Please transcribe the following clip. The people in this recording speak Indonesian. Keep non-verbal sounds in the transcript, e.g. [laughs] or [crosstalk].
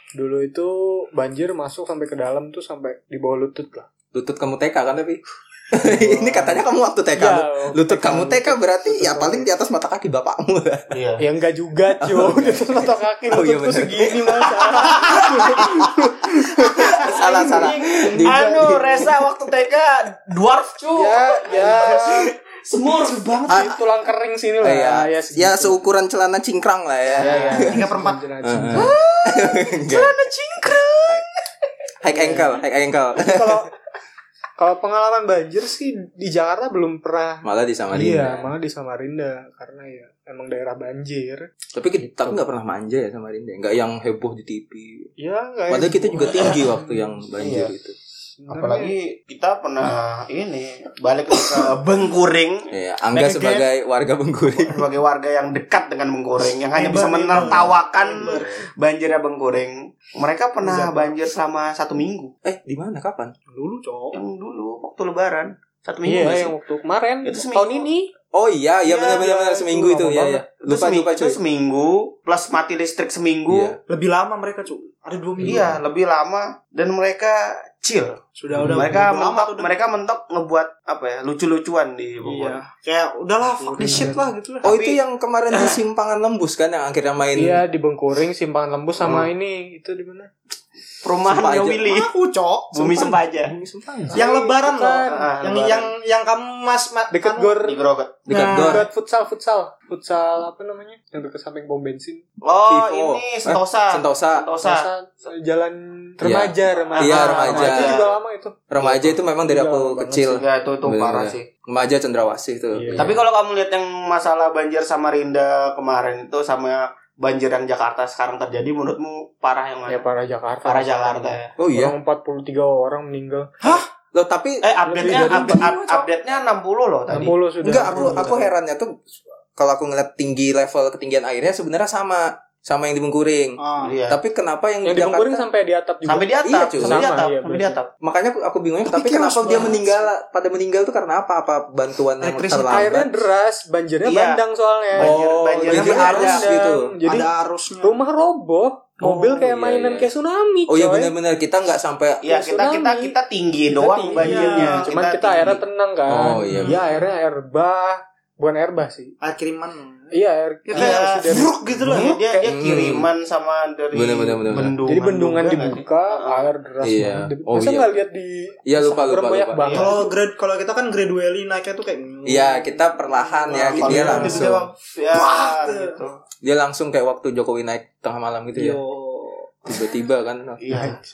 Dulu itu banjir masuk sampai ke dalam tuh sampai di bawah lutut lah. lutut kamu TK kan tapi [laughs] ini katanya kamu waktu TK. Iya, Ya, lutut waktu kamu TK berarti ya paling di atas mata kaki bapakmu. [laughs] Iya. Ya enggak juga, cuy. Lutut atau kaki iya. Oh, iya, lututku bener. [laughs] segini masa. salah salah. Di- Anu, Reza waktu TK dwarf cu. ya, ya. Semur banget. Ah, Di tulang kering sini lah. ya, ya, ya, segitu. seukuran celana cingkrang lah ya. Ya, ya. [laughs] Tiga per empat. Jenazah. Celana cingkrang. High ankle, high ankle. [laughs] kalau kalau pengalaman banjir sih di Jakarta belum pernah Malah di iya Samarinda. malah di Samarinda karena ya emang daerah banjir Tapi kita tapi nggak pernah manja ya Samarinda. Nggak yang heboh di TV. ya nggak Padahal kita juga tinggi waktu yang banjir itu. Sebenarnya- Apalagi kita pernah ini balik ke Bengkuring Iya, Angga Like a sebagai warga Bengkuring. sebagai warga yang dekat dengan Bengkuring yang hanya bisa menertawakan banjirnya Bengkuring. Mereka pernah banjir selama satu minggu [laughs] Eh, di mana kapan? Dulu cowok. yang dulu waktu Lebaran satu minggu iya nggak sih? yang waktu kemarin Itu seminggu. tahun ini Oh iya, iya Iya, benar benar iya, benar, itu seminggu itu. lama Iya, iya. itu, Lupa semi- lupa itu cuy. seminggu plus mati listrik seminggu. Iya. Lebih lama mereka cuy. Ada dua minggu. Iya, lebih lama dan mereka chill. Sudah udah. mereka udah lama mentok, tuh, udah. mereka mentok ngebuat apa ya lucu-lucuan di Iya. Bogor. Kayak udahlah fuck this shit lah gitu lah. Oh Tapi- itu yang kemarin di simpangan lembus kan yang akhirnya main Hmm. iya di Bengkuring Simpang Lembus sama ini itu di mana Perumahannya Sempaja. Willy, Aku cok. Bumi Sempaja, Bumi Sempangan. Yang Iya. lebaran loh. Bukan. Ah, Yang lebaran. yang yang kamu mas mas deket kamu- gor di Grogot. Dekat Nah. gor. buat futsal futsal futsal apa namanya yang deket samping pom bensin Oh, Vivo. ini Sentosa. Sentosa. Sentosa. Masa eh, jalan remaja remaja Iya, Ah, remaja. Itu juga lama itu Remaja itu memang dari Iya, aku banget kecil. Ya, itu itu Bener, parah bener. sih. Remaja cendrawasih tuh. Iya. Tapi kalau kamu lihat yang masalah banjir Samarinda kemarin itu sama banjir yang Jakarta sekarang terjadi menurutmu parah yang mana? ya parah Jakarta Parah Jakarta ya. Oh iya. Orang 43 orang meninggal Loh tapi Eh update-nya Lebih dari up- up- update-nya 60 loh tadi. 60 sudah. enggak aku aku herannya tuh kalau aku ngeliat tinggi level ketinggian airnya sebenarnya sama sama yang di Bengkuring. Ah. Iya. Tapi kenapa yang, Yang di di Bengkuring Jakarta? sampai di atap juga. Sampai di Iya, atap, cuy. sampai di Sama, atap, iya, sampai bener. di atap. Makanya aku aku bingungnya Tapi tapi kenapa kilas dia banget. meninggal pada meninggal tuh karena apa? Apa bantuan yang Elektrisnya terlambat? Airnya deras, banjirnya Iya. bandang soalnya. Banjir- Oh, banjir jadi yang arus bandang. gitu. Iya, Jadi ada arusnya. rumah roboh, mobil Oh, kayak iya, mainan iya. kayak tsunami. Oh iya coy. benar-benar kita nggak sampai Iya, Terus kita kita tsunami. kita tinggi Kita doang tinggi. banjirnya. Iya, Cuman kita, airnya tenang Oh, kan. iya. airnya air bah, bukan air bah sih. Air kiriman. Iya, air. Ya, Iya. kayak Iya, dari- bruk gitu lah. Iya, dia dia Hmm. kiriman sama dari Bener, bener, bener, bener. bendungan. Jadi bendungan juga kan. Iya, nggak dibuka, sih? air deras Iya. banget. Oh, Masa iya. nggak lihat di Iya, lupa, Instagram lupa, banyak lupa. banget. Iya. Kalau grade kalau kita kan gradually naiknya tuh kayak Iya, kita perlahan ya, Iya, Kalau dia itu langsung jawab, Ya, Wah, gitu. ya. Iya. dia langsung kayak waktu Jokowi naik tengah malam gitu ya. Yo. Tiba-tiba kan. Iya.